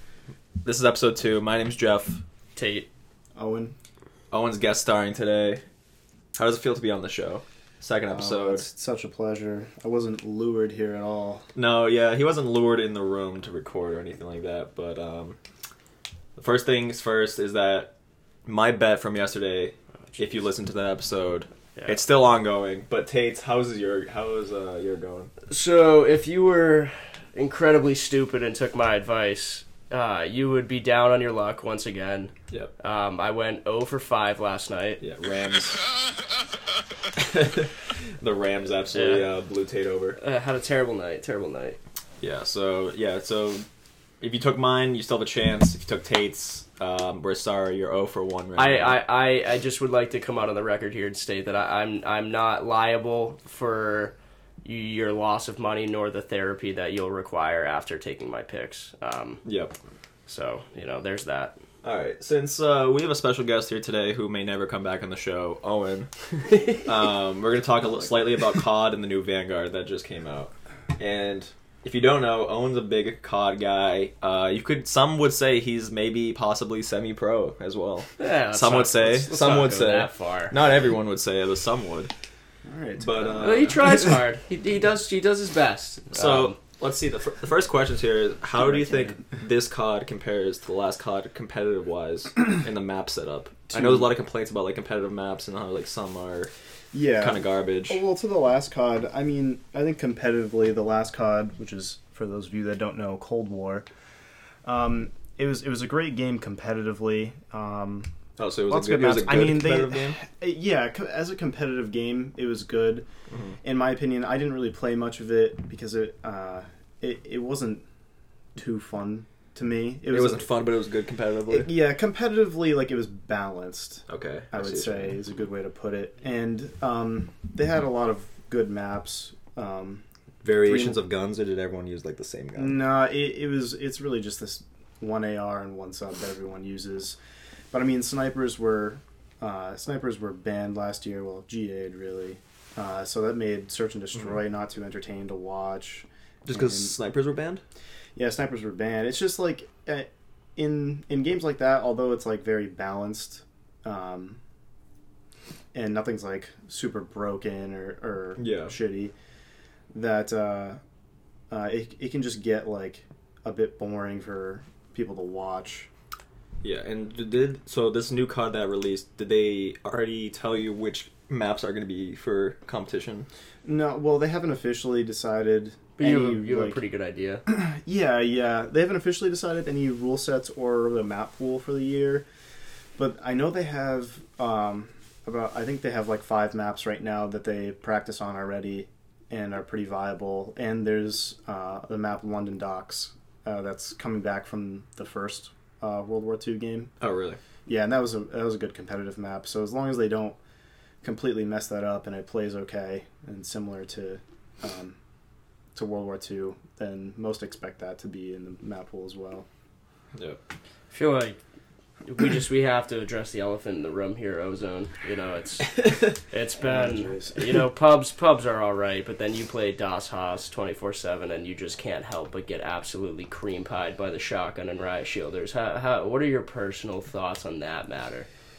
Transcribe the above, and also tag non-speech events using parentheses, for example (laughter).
This is episode two. My name's Jeff Tate. Owen. Owen's guest starring today. How does it feel to be on the show? Second Oh, episode. it's such a pleasure. I wasn't lured here at all. no, yeah, he wasn't lured in the room to record or anything like that. But um, the first things first is that my bet from yesterday, if you listen to that episode, Yeah. it's still ongoing. But Tate's, how's your how's uh, your going? So, if you were incredibly stupid and took my advice, uh, you would be down on your luck once again. Yep. Um, I went 0 for 5 last night. Yeah, Rams. (laughs) the Rams absolutely Yeah. uh, blew Tate over. Uh, had a terrible night. Terrible night. Yeah, so yeah, so if you took mine, you still have a chance. If you took Tate's, um, we're sorry, you're 0 for 1 right I, now. I, I, I just would like to come out on the record here and state that I, I'm I'm not liable for y- your loss of money nor the therapy that you'll require after taking my picks. Um, Yep. so you know, there's that. All right. Since uh, we have a special guest here today who may never come back on the show, (laughs) Owen, um, we're going to talk a little, slightly about COD and the new Vanguard that just came out. And if you don't know, Owen's a big COD guy. Uh, you could some would say he's maybe possibly semi-pro as well. Yeah, let's Some would not- say- let's- let's some not would go say. that far. Not everyone would say it, but some would. All right. But uh, Well, he tries hard. He, he does. He does his best. So Um, let's see. The, fir- the first question here is: How do you Correct, (laughs) think this COD compares to the last COD competitive wise (clears throat) in the map setup? I know there's a lot of complaints about like competitive maps and how like some are yeah. kind of garbage. Oh, well, to the last COD, I mean, I think competitively, the last COD, which is for those of you that don't know, Cold War. Um, it was it was a great game competitively. Um, Oh, so it was, lots a of good, it was a maps. good I mean, they, competitive game. (laughs) yeah, co- as a competitive game, it was good. Mm-hmm. In my opinion, I didn't really play much of it because it uh, it, it wasn't too fun to me. It, was, not fun, but it was good competitively. it- yeah, competitively, like it was balanced. okay, I see would what you say mean. is a good way to put it. And um, they had a lot of good maps. Um, variations of guns, or did everyone use like the same gun? nah, it, it was it's really just this one AR and one sub that everyone uses. But I mean, snipers were uh, snipers were banned last year. Well, GA'd really. Uh, so that made search Mm-hmm. and destroy not too entertaining to watch. Just because And- snipers were banned. yeah, snipers were banned. It's just like eh, in in games like that, although it's like very balanced, um, and nothing's like super broken or or Yeah. shitty. That uh, uh, it it can just get like a bit boring for people to watch. Yeah, and d- did so this new COD that released? Did they already tell you which maps are going to be for competition? No, well, they haven't officially decided. but you, any, have, a- you have like- a pretty good idea. Yeah, yeah. They haven't officially decided any rule sets or the map pool for the year, but I know they have um, about. I think they have like five maps right now that they practice on already and are pretty viable. And there's uh, the map London Docks uh, that's coming back from the first uh, World War II game. Oh, really? Yeah, and that was a that was a good competitive map. So as long as they don't completely mess that up and it plays okay and similar to um, to World War II, then most expect that to be in the map pool as well. Yeah. I feel like we just we have to address the elephant in the room here, ozone. You know, (laughs) it's it's been you know pubs pubs are all right, but then you play Das Haas twenty four seven, and you just can't help but get absolutely cream pied by the shotgun and riot shielders. How, how what are your personal thoughts on that matter?